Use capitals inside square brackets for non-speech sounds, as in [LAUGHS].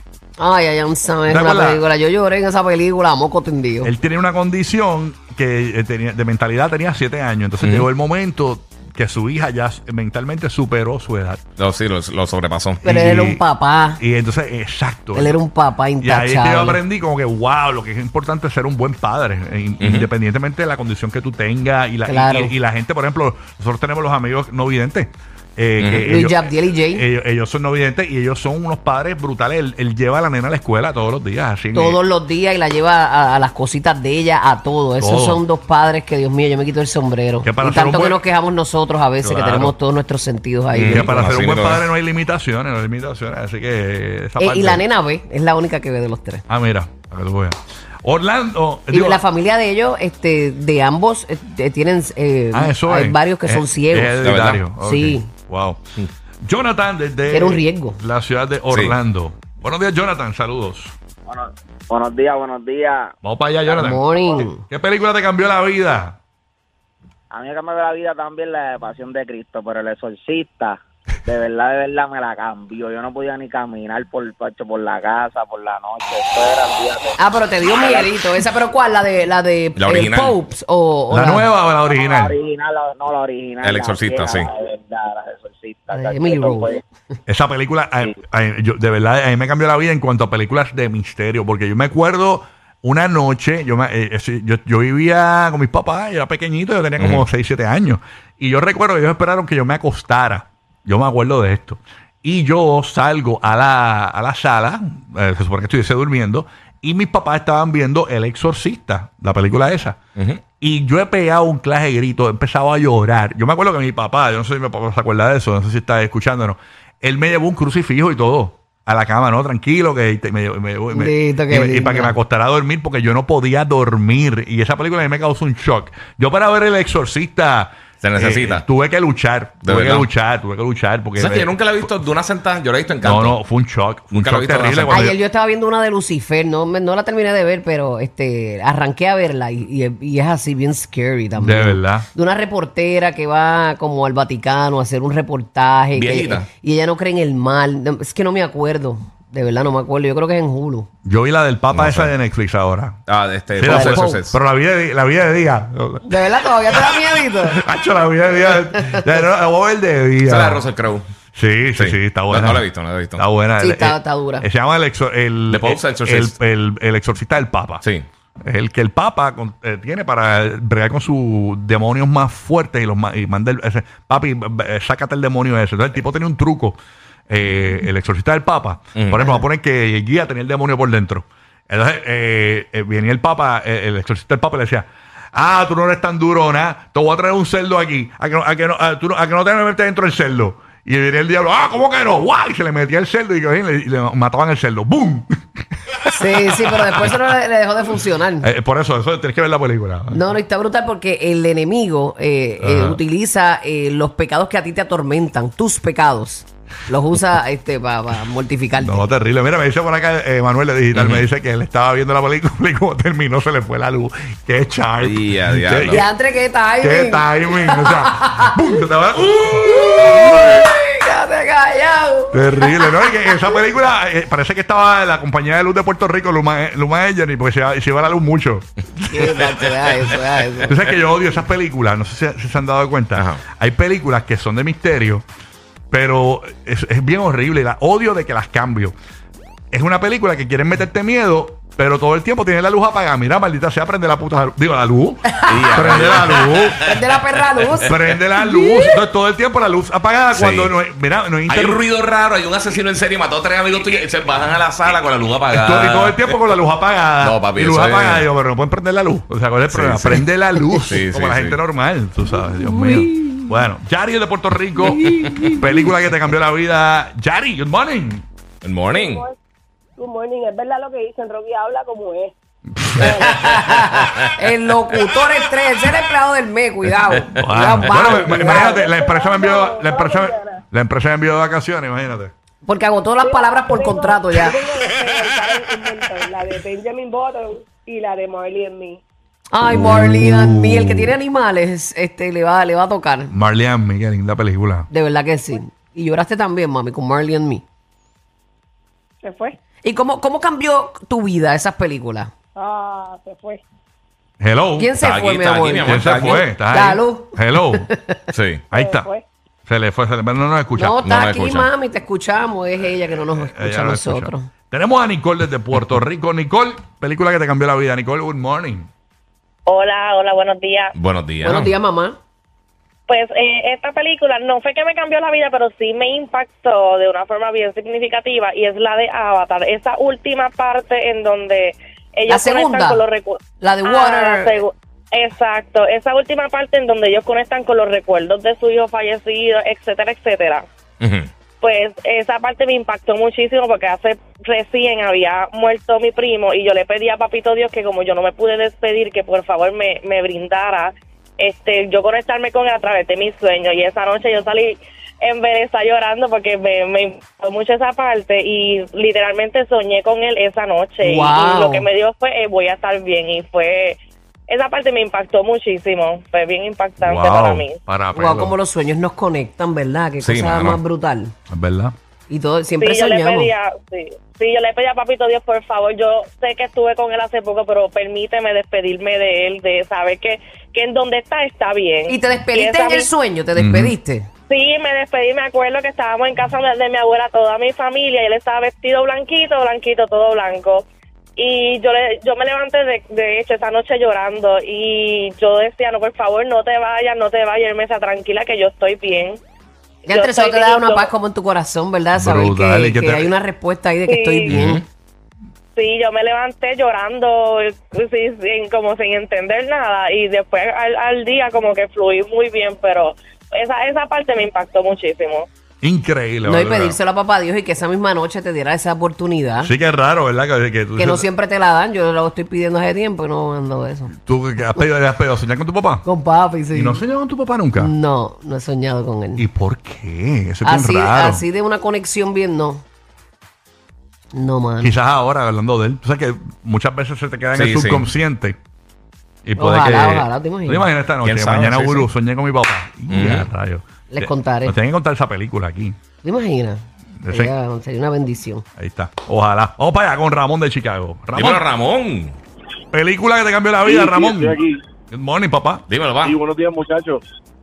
Ay, ay, ay, es ¿Te una acuerdas? película. Yo lloré en esa película, a moco tendido. Él tiene una condición que eh, tenía, de mentalidad tenía siete años. Entonces llegó el momento que su hija ya mentalmente superó su edad. No, sí, lo, lo sobrepasó. Pero Y- él era un papá. Y entonces, exacto. Él era un papá Y ahí es que yo intachable. aprendí como que, wow, lo que es importante es ser un buen padre, eh, in- independientemente de la condición que tú tengas. Y la, y- Claro. y, y la gente, por ejemplo, nosotros tenemos los amigos no videntes. eh, que Luis Yabdiel y Jay. ellos, ellos son no videntes y ellos son unos padres brutales. Él, él lleva a la nena a la escuela todos los días. Así en- Todos los días y la lleva a, a las cositas de ella, a todo. Esos Todo. son dos padres que, Dios mío, yo me quito el sombrero. Que para y ser un tanto buen- que nos quejamos nosotros a veces, Claro. que tenemos todos nuestros sentidos ahí. que ¿verdad? para ser Así un buen lo es. padre no hay limitaciones, no hay limitaciones. Así que eh, esa Eh, parte- y la nena ve, es la única que ve de los tres. Ah, mira, para que tú veas. Orlando. Y Eh, digo- la familia de ellos, este, de ambos, eh, tienen eh, Ah, eso hay es. eh, varios que son Es- ciegos. es La verdad. hereditario. Ok. Sí. Wow. Jonathan desde Era un riesgo. la ciudad de Orlando. Buenos días, Jonathan. Saludos. Bueno, buenos días, buenos días. Vamos para allá, Jonathan. Morning. ¿Qué película te cambió la vida? A mí me cambió la vida también la de Pasión de Cristo, pero el exorcista, de verdad, de verdad me la cambió. Yo no podía ni caminar por, por la casa, por la noche. Eso era, olvídate. Ah, pero te dio miedito. Esa, [LAUGHS] pero ¿cuál? ¿La de la de La eh, original. Popes o, o ¿La nueva o la original? original, la- no la original. El la exorcista, vieja, sí. la De verdad, la de exorcista. Ay, chacho, Emily eso Rose. fue- Esa película, ay, ay, yo- de verdad, a mí me cambió la vida en cuanto a películas de misterio, porque yo me acuerdo una noche, yo, me- eh, eh, sí, yo, yo vivía con mis papás, yo era pequeñito, yo tenía como 6, 7 años, y yo recuerdo que ellos esperaron que yo me acostara, yo me acuerdo de esto, y yo salgo a la, a la sala, eh, se supone que estuviese durmiendo, y mis papás estaban viendo El Exorcista, la película esa. Ujú. Y yo he pegado un clase de grito, he empezado a llorar. Yo me acuerdo que mi papá, yo no sé si mi papá se acuerda de eso, no sé si está escuchándonos. Él me llevó un crucifijo y todo a la cama, ¿no? Tranquilo, que te- me, me- me- Bendito, qué y me- y para lindo. que me acostara a dormir porque yo no podía dormir. Y esa película a mí me causó un shock. Yo para ver El Exorcista. eh, Se necesita. tuve que luchar, De tuve que verdad. luchar, tuve que luchar. Porque ¿Sabes que yo nunca la he visto de una sentada? Yo la he visto en canto. no, no, fue un shock. Fue un Nunca lo shock he visto terrible. en la cuando Ayer yo estaba viendo una de Lucifer, no, me- no la terminé de ver, pero este arranqué a verla y, y es- y es así bien scary también. De verdad. De una reportera que va como al Vaticano a hacer un reportaje. que- Viejita. y ella no cree en el mal. No, Es que no me acuerdo. De verdad no me acuerdo. Yo creo que es en Hulu. yo vi la del Papa No esa sé. de Netflix ahora. Ah, de este. Sí, la- Pope Pope. Exorcist. pero la vida de, la vida de día. De verdad todavía te da [LAUGHS] miedito. Hacho, la vida de día. La, no, la voy a ver de día. Esa es la de Russell Crowe. Sí, sí, sí, está No, buena. no la he visto, no la he visto. Está buena. Sí, El- está- el- está dura. Se llama el, exor- el, The Pope's el- Exorcist. El, el- el exorcista del Papa. Sí. El que el Papa con- eh, tiene para bregar con sus demonios más fuertes y los ma- y manda el, ese, papi, b- b- eh, sácate el demonio ese. Entonces el tipo tenía un truco, eh, el exorcista del Papa. Por ejemplo, va a poner que el guía tenía el demonio por dentro. Entonces eh, eh, venía el Papa, eh, el exorcista del Papa y le decía, ah, tú no eres tan durona, te voy a traer un cerdo aquí, a que no, a que no, a, tú no- a que no te metas dentro del cerdo. Y venía el diablo, ah, ¿cómo que no? ¡Guau! Y se le metía el cerdo y, cogían y le, y le mataban el cerdo. ¡Bum! Sí, sí, pero después eso no le, le dejó de funcionar. Eh, por eso, eso tienes que ver la película. No, no, y está brutal porque el enemigo eh, eh, utiliza eh, los pecados que a ti te atormentan, tus pecados. [LAUGHS] Los usa este para mortificarte. No, terrible. Mira, me dice por acá eh, Manuel de Digital, me dice que él estaba viendo la película [LAUGHS] y como terminó se le fue la luz. Qué sharp. Y a Qué- diablo. Y antes que está Qué timing. O sea, [LAUGHS] ¡pum! se te va- callado. Terrible, ¿no? Y que esa película eh, parece que estaba la compañía de luz de Puerto Rico, Luma, eh, Luma Energy, porque se, iba- se iba la luz mucho. Sí, macho, deja eso, deja eso. Tú sabes que yo odio esas películas, no sé si, si se han dado cuenta. Ajá. Hay películas que son de misterio, pero es, es bien horrible. La odio de que las cambio. Es una película que quieren meterte miedo, pero todo el tiempo tiene la luz apagada. Mira, maldita sea, prende la puta luz. Digo, la [LAUGHS] luz. prende la luz. Prende la perra luz. Prende la [LAUGHS] luz. Entonces, todo el tiempo la luz apagada Sí. cuando no hay, mira, no hay Hay interru- un ruido raro, hay un asesino en serie, mató a tres amigos tuyos y se bajan a la sala con la luz Todo, y apagada. todo el tiempo con la luz apagada. No, papi, Y luz eso es- apagada. Y Yo, pero no pueden prender la luz. O sea, ¿cuál es el Sí, problema? sí. Prende la luz. Sí, como sí, la sí. gente normal, tú sabes. Dios mío. Bueno, Yari de Puerto Rico. película que te cambió la vida. Yari, good morning. Good morning. Good morning, es verdad lo que dicen, Rocky habla como es. [LAUGHS] El locutor estrella, el ser empleado del mes, cuidado. [LAUGHS] Ah, bueno, Cuidado, vale, me- cuidado. imagínate, la empresa me envió, la empresa, Vamos, la empresa me envió de vacaciones, imagínate. Porque agotó las [LAUGHS] palabras por Tengo- contrato ya. tengo que inventar La de Benjamin Button y la de Marley and Me. Ay, Marlene and me, el que tiene animales, este, le va, le va a tocar. Marley and Me, qué linda película. De verdad que sí. Y lloraste también, mami, con Marley and Me. Se fue. ¿Y cómo, cómo cambió tu vida esas películas? Ah, se fue. Hello. ¿Quién se Está fue, aquí, mi está aquí, amor? mi amor. ¿Quién se Está aquí. fue? ¿Estás ahí? Salud. Hello. Sí. Ahí [LAUGHS] está. fue. Se le fue, se le fue. No nos escucha. Eh, No, no está la aquí, escucha. mami, te escuchamos. Es ella que no nos Ella escucha a no nosotros. escucha. Tenemos a Nicole desde Puerto Rico. Nicole, película que te cambió la vida. Nicole, good morning. Hola, hola, buenos días. Buenos días. Buenos días, mamá. Pues eh, esta película no fue que me cambió la vida, pero sí me impactó de una forma bien significativa y es la de Avatar, esa última parte en donde ellos La segunda, conectan con los recuerdos. la de Water. Ah, Exacto, esa última parte en donde ellos conectan con los recuerdos de su hijo fallecido, etcétera, etcétera. Ujú. Pues esa parte me impactó muchísimo porque hace recién había muerto mi primo y yo le pedí a Papito Dios que como yo no me pude despedir, que por favor me, me brindara este yo conectarme con él a través de mis sueños. Y esa noche yo salí embelesa llorando porque me, me impactó mucho esa parte y literalmente soñé con él esa noche. Y- Y, Wow. lo que me dio fue eh, voy a estar bien y fue... Esa parte me impactó muchísimo, fue bien impactante para mí. Para Wow, pelo. como los sueños nos conectan, ¿verdad? Qué Sí, cosa mano. más brutal. Es verdad. Y todo, siempre sí, Yo le soñamos. pedí a, sí, sí, yo le pedí a Papito Dios, por favor, yo sé que estuve con él hace poco, pero permíteme despedirme de él, de saber que, que en donde está está bien. Y te despediste esa en el mi- sueño, te despediste. Sí, me despedí, me acuerdo que estábamos en casa de, de mi abuela, toda mi familia, y él estaba vestido blanquito, blanquito, todo blanco. Y yo, le, yo me levanté, de, de hecho, esa noche llorando, y yo decía, no, por favor, no te vayas, no te vayas, y él me decía, tranquila, que yo estoy bien. Ya Yo entre eso estoy te da bien, una yo- paz como en tu corazón, ¿verdad? Saber Brutal, y que, que que te- hay una respuesta ahí de que Sí. estoy bien. Sí, yo me levanté llorando, eh, sin, sin- como sin entender nada, y después al, al día como que fluí muy bien, pero esa, esa parte me impactó muchísimo. Increíble. No, y ¿verdad? pedírselo a papá Dios y que esa misma noche te diera esa oportunidad. Sí que es raro, ¿verdad? Que, que tú, Que no siempre te la dan, yo lo estoy pidiendo hace tiempo y no ando de eso. tú que has pedido, has pedido soñar con tu papá. Con papi, sí. Y no soñas con tu papá nunca. No, no he soñado con él. ¿Y por qué? Eso es así, bien raro. así de una conexión bien, no. No, man. Quizás ahora, hablando de él. Tú sabes que muchas veces se te queda en Sí, el sí. subconsciente. Y puede Ojalá, que. ojalá, ¿te imaginas? ¿Te imaginas esta noche? ¿Quién sabe? Mañana, Sí, Guru, sí. soñé con mi papá. Ya, Ujú. rayos. Les Ya, contaré. Nos tienen que contar esa película aquí. ¿Te imaginas? Sí. Sería, sería una bendición. Ahí está. Ojalá. Vamos para allá con Ramón de Chicago. Ramón, Dímelo, Ramón. película que te cambió la vida, Sí, sí, Ramón. estoy aquí. Good morning, papá. Dímelo, va. Sí, buenos días, muchachos.